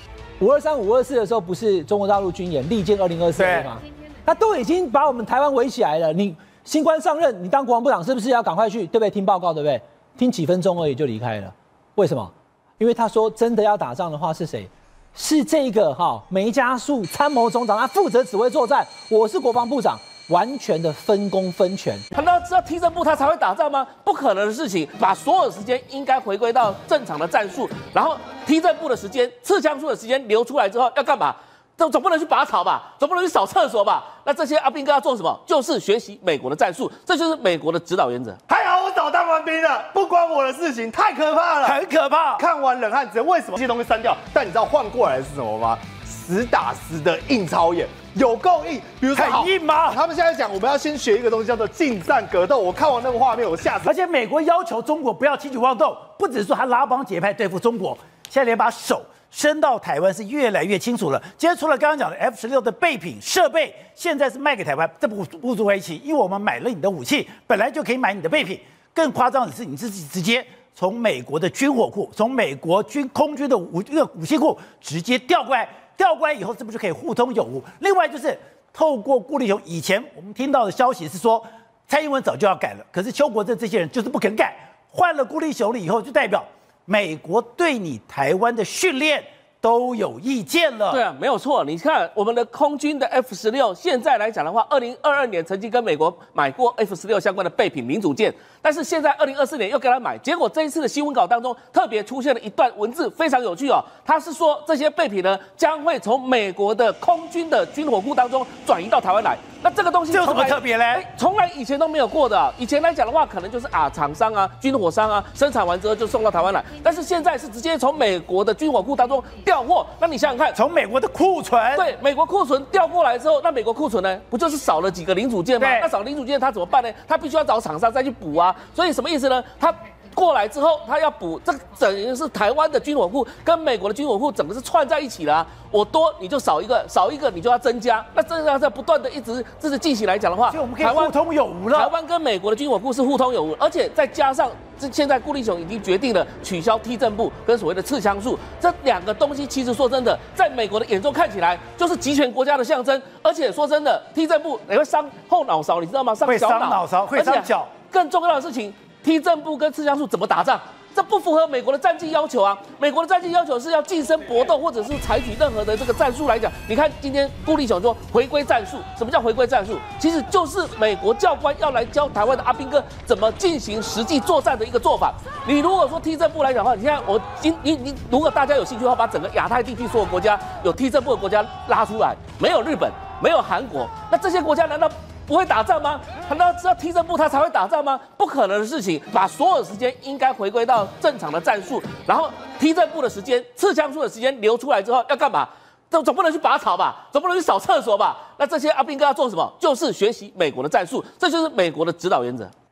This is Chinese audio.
五二三、五二四的时候，不是中国大陆军演利剑二零二四吗？他都已经把我们台湾围起来了。你新官上任，你当国防部长是不是要赶快去，对不对？听报告，对不对？听几分钟而已就离开了。为什么？因为他说真的要打仗的话是谁？是这个哈梅家树参谋总长，他负责指挥作战，我是国防部长，完全的分工分权。难道知道踢正步他才会打仗吗？不可能的事情，把所有时间应该回归到正常的战术，然后踢正步的时间、刺枪术的时间留出来之后要干嘛？总总不能去拔草吧，总不能去扫厕所吧？那这些阿兵哥要做什么？就是学习美国的战术，这就是美国的指导原则。还好我早当完兵了，不关我的事情，太可怕了，很可怕。看完冷汗直为什么这些东西删掉？但你知道换过来是什么吗？实打实的硬操演，有够硬。比如说很硬吗？他们现在讲我们要先学一个东西叫做近战格斗。我看完那个画面，我吓死。而且美国要求中国不要轻举妄动，不只是说他拉帮结派对付中国，现在连把手。伸到台湾是越来越清楚了。今天除了刚刚讲的 F 十六的备品设备，现在是卖给台湾，这不不足为奇，因为我们买了你的武器，本来就可以买你的备品。更夸张的是，你自己直接从美国的军火库，从美国军空军的武这个武器库直接调过来，调过来以后是不是就可以互通有无？另外就是透过顾立雄，以前我们听到的消息是说，蔡英文早就要改了，可是邱国正这些人就是不肯改，换了顾立雄了以后，就代表。美国对你台湾的训练都有意见了。对啊，没有错。你看我们的空军的 F 十六，现在来讲的话，二零二二年曾经跟美国买过 F 十六相关的备品零组件，但是现在二零二四年又跟他买，结果这一次的新闻稿当中特别出现了一段文字，非常有趣哦。他是说这些备品呢将会从美国的空军的军火库当中转移到台湾来。那这个东西有什么特别嘞？从来以前都没有过的。以前来讲的话，可能就是啊，厂商啊，军火商啊，生产完之后就送到台湾来。但是现在是直接从美国的军火库当中调货。那你想想看，从美国的库存，对，美国库存调过来之后，那美国库存呢，不就是少了几个零组件吗？那少零组件他怎么办呢？他必须要找厂商再去补啊。所以什么意思呢？他。过来之后，他要补，这等于是台湾的军火库跟美国的军火库整个是串在一起了。我多你就少一个，少一个你就要增加。那这样在不断的一直这是进行来讲的话，台湾互通有无了。台湾跟美国的军火库是互通有无，而且再加上这现在顾立雄已经决定了取消踢正步跟所谓的刺枪术这两个东西，其实说真的，在美国的眼中看起来就是集权国家的象征。而且说真的，踢正步也会伤后脑勺，你知道吗？伤小脑勺，会伤脚。更重要的事情。踢正步跟刺枪术怎么打仗？这不符合美国的战绩要求啊！美国的战绩要求是要近身搏斗，或者是采取任何的这个战术来讲。你看今天顾立雄说回归战术，什么叫回归战术？其实就是美国教官要来教台湾的阿兵哥怎么进行实际作战的一个做法。你如果说踢正步来讲的话，你看我今你你如果大家有兴趣的话，把整个亚太地区所有国家有踢正步的国家拉出来，没有日本，没有韩国，那这些国家难道？不会打仗吗？难道知道踢正步他才会打仗吗？不可能的事情。把所有时间应该回归到正常的战术，然后踢正步的时间、刺枪术的时间留出来之后要干嘛？总总不能去拔草吧？总不能去扫厕所吧？那这些阿兵哥要做什么？就是学习美国的战术，这就是美国的指导原则。